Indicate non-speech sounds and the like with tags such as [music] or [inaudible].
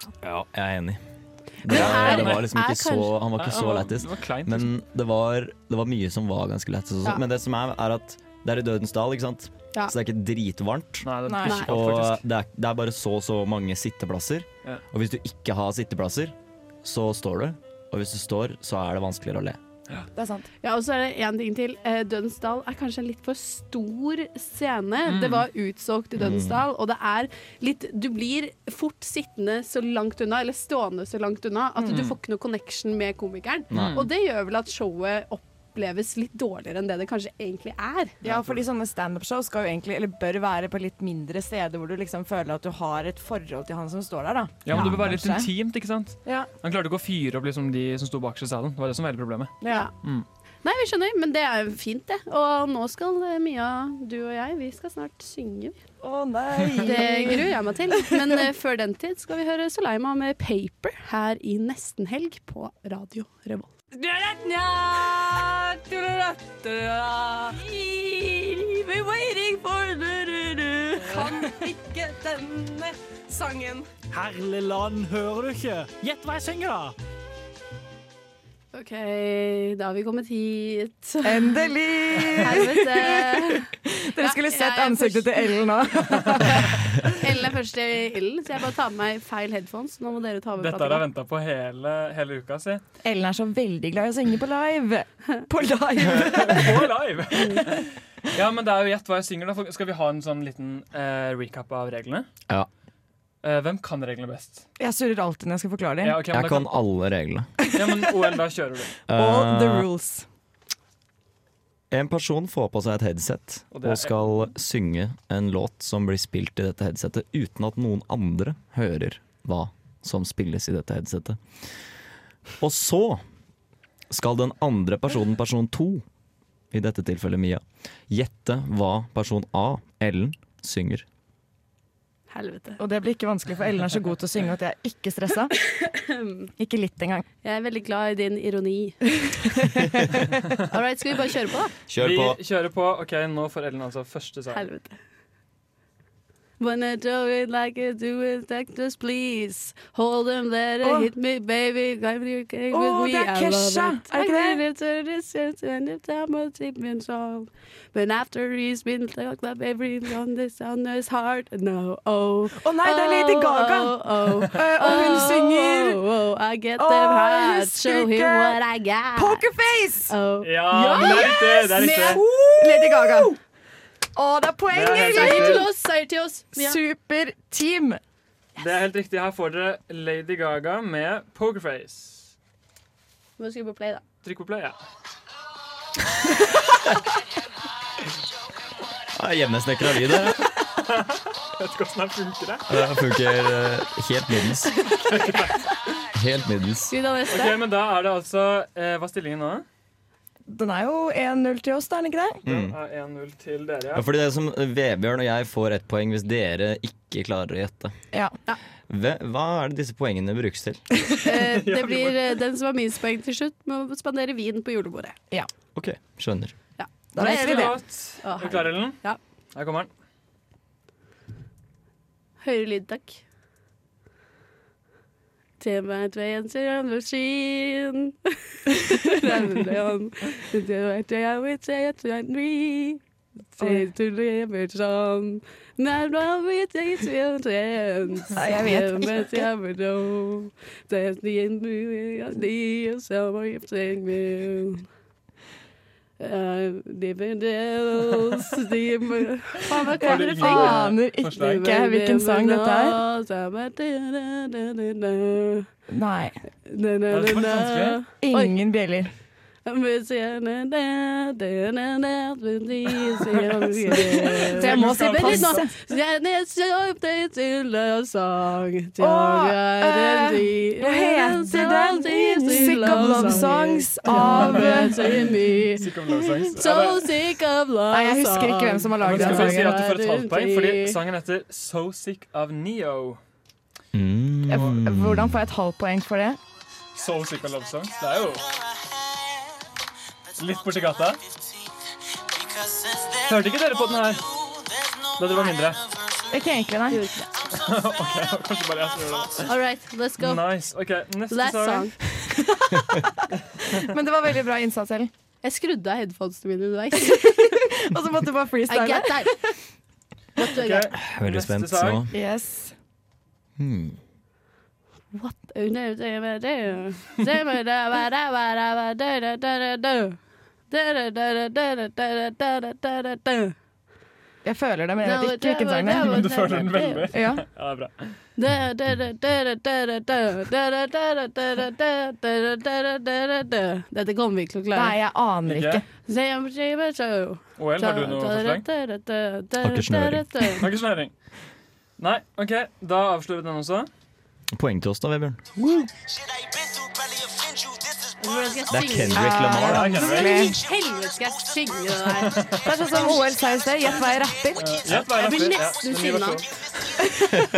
Ja, jeg er enig. Men Det, er- det var liksom er ikke så, kanskje- han var Nei, ikke han så var- lættis. det var kleint, Men det var, det var mye som var ganske lættis. og sånt. Ja. Men det som er, er at det er i Dødens dal, ikke sant? Ja. så det er ikke dritvarmt. det er Nei. ikke kaldt, Og faktisk. det er, det er bare så så mange sitteplasser. Ja. Og hvis du ikke har sitteplasser, så står du. Og hvis du står, så er det vanskeligere å le. Det er sant. Ja, og så er det én ting til. Eh, Dødens Dal er kanskje en litt for stor scene. Mm. Det var utsolgt i Dødens Dal, og det er litt Du blir fort sittende så langt unna, eller stående så langt unna, at Mm. du får ikke noe connection med komikeren. Nei. Og det gjør vel at showet oppleves litt dårligere enn det det kanskje egentlig er. Ja, fordi sånne standup-show skal jo egentlig, eller bør være på litt mindre steder hvor du liksom føler at du har et forhold til han som står der, da. Ja, men det bør være litt kanskje. intimt, ikke sant? Ja. Han klarte ikke å fyre opp liksom, de som sto bak seg i salen. Det var det som var hele problemet. Ja. Mm. Nei, vi skjønner, men det er jo fint, det. Og nå skal eh, Mia, du og jeg, vi skal snart synge. Å [laughs] nei! Det gruer jeg meg til. [laughs] Men eh, før den tid skal vi høre Soleima med 'Paper' her i nesten helg på Radio Revolt. Be waiting for du-du-du. Kan ikke denne sangen. Herlig land, hører du ikke? Gjett hva jeg synger, da! OK, da har vi kommet hit. [laughs] Endelig! Helvete. Dere skulle Ja, sett jeg er ansiktet til Ellen nå. Ellen er først i ilden, så jeg bare tar med meg feil headphones. Nå må dere ta over Dette har jeg venta på hele, hele uka, si. [laughs] Ellen er så veldig glad i å synge på live. [laughs] På live! [laughs] Ja, men det er jo gjett hva jeg synger, da. Skal vi ha en sånn liten eh, recap av reglene? Ja. Eh, hvem kan reglene best? Jeg surrer alltid når jeg skal forklare dem. Ja, ok, men da Jeg kan alle reglene. Eh, Ja, men OL, da kjører du. All the rules. En person får på seg et headset Og og, det er- skal synge en låt som blir spilt i dette headsetet, uten at noen andre hører hva som spilles i dette headsetet. Og så skal den andre personen, person to, i dette tilfellet Mia, gjette hva person A, Ellen, synger. Helvete. Og det blir ikke vanskelig, for Ellen er så god til å synge at jeg er ikke stressa. [laughs] Ikke litt engang. Jeg er veldig glad i din ironi. [laughs] All right, skal vi bare kjøre på, da? Kjør på. Vi kjører på. Ok, nå får Ellen altså første sang. Helvete. Wanna do it like I do it, like this, please. Hold them there, Åh. hit me, baby. Come here, came Åh, with me. det er I love Kesha. it. Er det ikke det? I give it to this sense and if that must have been solved. But after he's been talked up every on this on his heart, no, oh. Å nei, det er Lady Gaga. Oh, oh, Eh, og hun oh, synger Oh, oh, I get Åh, them jeg hot, husker show him ikke. what I got. Pokerface! Oh. Ja, men det er riktig! Det er Med riktig. Lady Gaga. Å, det er poeng! Det er helt Ingrid! riktig. Seier til Seier til oss. Ja. Superteam. Det er helt riktig. Her får dere Lady Gaga med Pokerface. Nå skal vi på play, da. Trykk på play, ja. Ja, Hjemmesnekra lyd her. ja. Vet ikke åssen det funker, det. Det funker eh, helt [laughs] middels. Helt middels. Ok, men da er det altså eh, Hva er stillingen nå? Den er jo 1-0 til oss, da, er den ikke det? Mm. Det er 1-0 til dere. Ja, fordi det er som eh, Vebjørn og jeg får ett poeng hvis dere ikke klarer å gjette. Ja. Hve- Hva er det disse poengene brukes til? Eh, det blir eh, den som har minst poeng til slutt, må spandere vin på julebordet. Ja. Ok, skjønner. Da gjør vi det. Å, Er du klar, Ellen? Ja. Her kommer den. Høyere lyd, takk. Til meg tveien til en [laughs] maskin. Ramleon. Til meg tveien til tveien til en ri. Til du lever sånn. Nær da vet jeg ikke en trens. Nei, jeg vet ikke. Hjemme til hjemme nå. Det er din mulig at livet som har gitt seg med. Eh, Livet dels, de må- Faen, hva Har kommer du det ingen fra? aner ikke Forslag? hvilken sang dette er? Nei. Det er vanskelig. Ingen bjeller. Så Så jeg må si pass. Åh, eh, hva heter den? Sick of Love Songs av eh, Sick of love [laughs] songs. So Ja, det- sick of love Nei, jeg husker ikke hvem som har laget Men den Skal vi si sangen. at du får et halvt poeng, fordi sangen heter So Sick of Neo. Mm, Jeg- Hvordan får jeg et halvt poeng for det? Soul Sick og Love Songs. Det er jo litt borti gata. Hørte ikke dere på den her da dere var mindre? Ikke egentlig, nei. ok, kanskje bare jeg som gjør det. All right, let's go. Nice. Ok, neste Last sang. Men det var veldig bra innsats, Ellen. Jeg skrudde av headphonesene mine underveis. Og så måtte du bare freestyle. I get that. What do I get? Veldig spent nå. Yes. Hmm. What? Jeg føler det, men jeg vet ikke hvilken sang det er. Men du føler den veldig? Ja. ja det er bra. Dette kommer vi ikke til å klare. Nei, jeg aner ikke. OL, har du noe forslag? Har ikke snøring. Nei, ok, da avslører vi den også. Eh, Poeng til oss da, Vebjørn. Det er Kendrick Lamar, da. Hvordan i helvete skal jeg synge det der? Det er sånn som OL sa i sted. Gjett hva jeg rapper. gjett hva jeg Jeg blir rapper, ja. nesten Den nye sinna. versjonen.